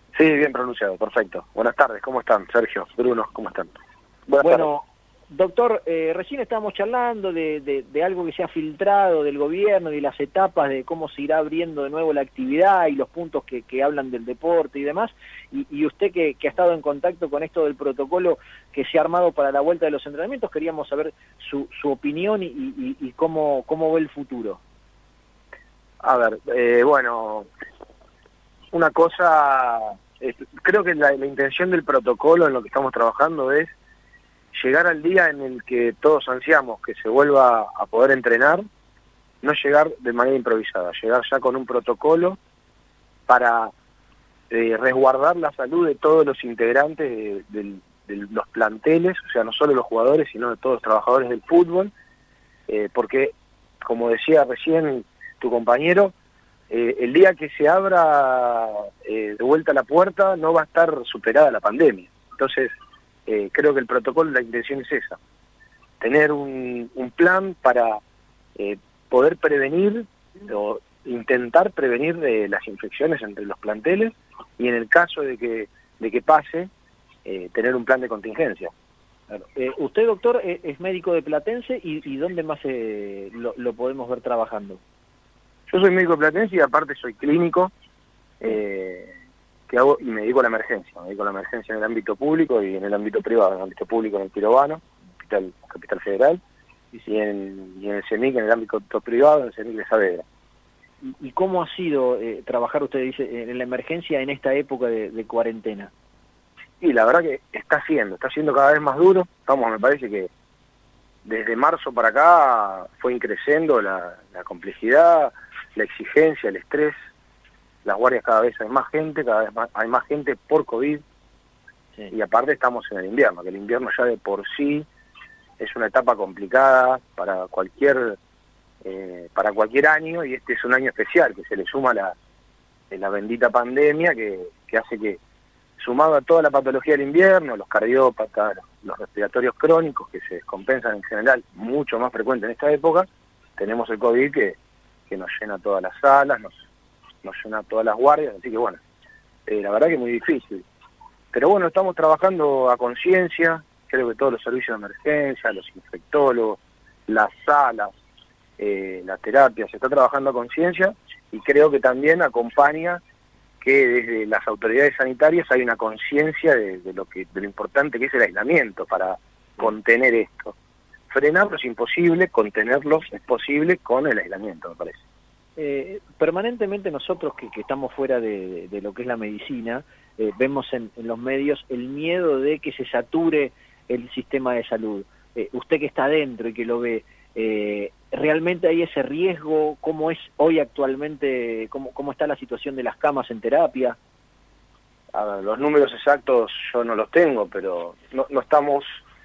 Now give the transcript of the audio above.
Sí, bien pronunciado, perfecto. Buenas tardes, ¿cómo están? Sergio, Bruno, ¿cómo están? Buenas bueno, Doctor, eh, recién estábamos charlando de, algo que se ha filtrado del gobierno y las etapas de cómo se irá abriendo de nuevo la actividad y los puntos que, hablan del deporte y demás. Y, usted que, ha estado en contacto con esto del protocolo que se ha armado para la vuelta de los entrenamientos, queríamos saber su, opinión y, cómo, cómo ve el futuro. A ver, eh, bueno, una cosa, creo que la intención del protocolo en lo que estamos trabajando es llegar al día en el que todos ansiamos que se vuelva a poder entrenar, no llegar de manera improvisada, llegar ya con un protocolo para eh, resguardar la salud de todos los integrantes de, los planteles, o sea, no solo los jugadores, sino de todos los trabajadores del fútbol, eh, porque, como decía recién tu compañero, eh, el día que se abra de vuelta la puerta no va a estar superada la pandemia. Entonces, eh, creo que el protocolo, la intención es esa, tener un, plan para eh, poder prevenir o intentar prevenir de las infecciones entre los planteles y en el caso de que, de que pase, eh, tener un plan de contingencia. usted, doctor, es médico de Platense y, ¿dónde más lo, lo, podemos ver trabajando? Yo soy médico de Platense y aparte soy clínico. Eh, hago y me dedico a la emergencia, me dedico a la emergencia en el ámbito público y en el ámbito privado, en el ámbito público en el Pirobano, Capital, Capital Federal, y en, y en el CEMIC en el ámbito privado, en el CEMIC de Saavedra. ¿Y cómo ha sido eh, trabajar, usted dice, en la emergencia en esta época de, cuarentena? Y la verdad que está siendo, está siendo cada vez más duro. Estamos, me parece que desde marzo para acá fue increciendo la complejidad, la exigencia, el estrés, las guardias cada vez hay más gente, cada vez hay más gente por COVID, y aparte estamos en el invierno, que el invierno ya de por sí es una etapa complicada para cualquier eh, para cualquier año y este es un año especial que se le suma la, la bendita pandemia que, que hace que sumado a toda la patología del invierno, los cardiópatas, los respiratorios crónicos que se descompensan en general, mucho más frecuente en esta época, tenemos el COVID que, que nos llena todas las salas, nos nos llena todas las guardias, así que bueno, eh, la verdad que es muy difícil. Pero bueno, estamos trabajando a conciencia, creo que todos los servicios de emergencia, los infectólogos, las salas, eh, la terapia, se está trabajando a conciencia y creo que también acompaña que desde las autoridades sanitarias hay una conciencia de, lo que de lo importante que es el aislamiento para contener esto. Frenarlo es imposible, contenerlo es posible con el aislamiento, me parece. Eh, permanentemente nosotros que, estamos fuera de, lo que es la medicina, eh, vemos en, los medios el miedo de que se sature el sistema de salud. Eh, usted que está adentro y que lo ve, ¿realmente hay ese riesgo? ¿Cómo es hoy actualmente, cómo, cómo está la situación de las camas en terapia? los números exactos yo no los tengo, pero no, no estamos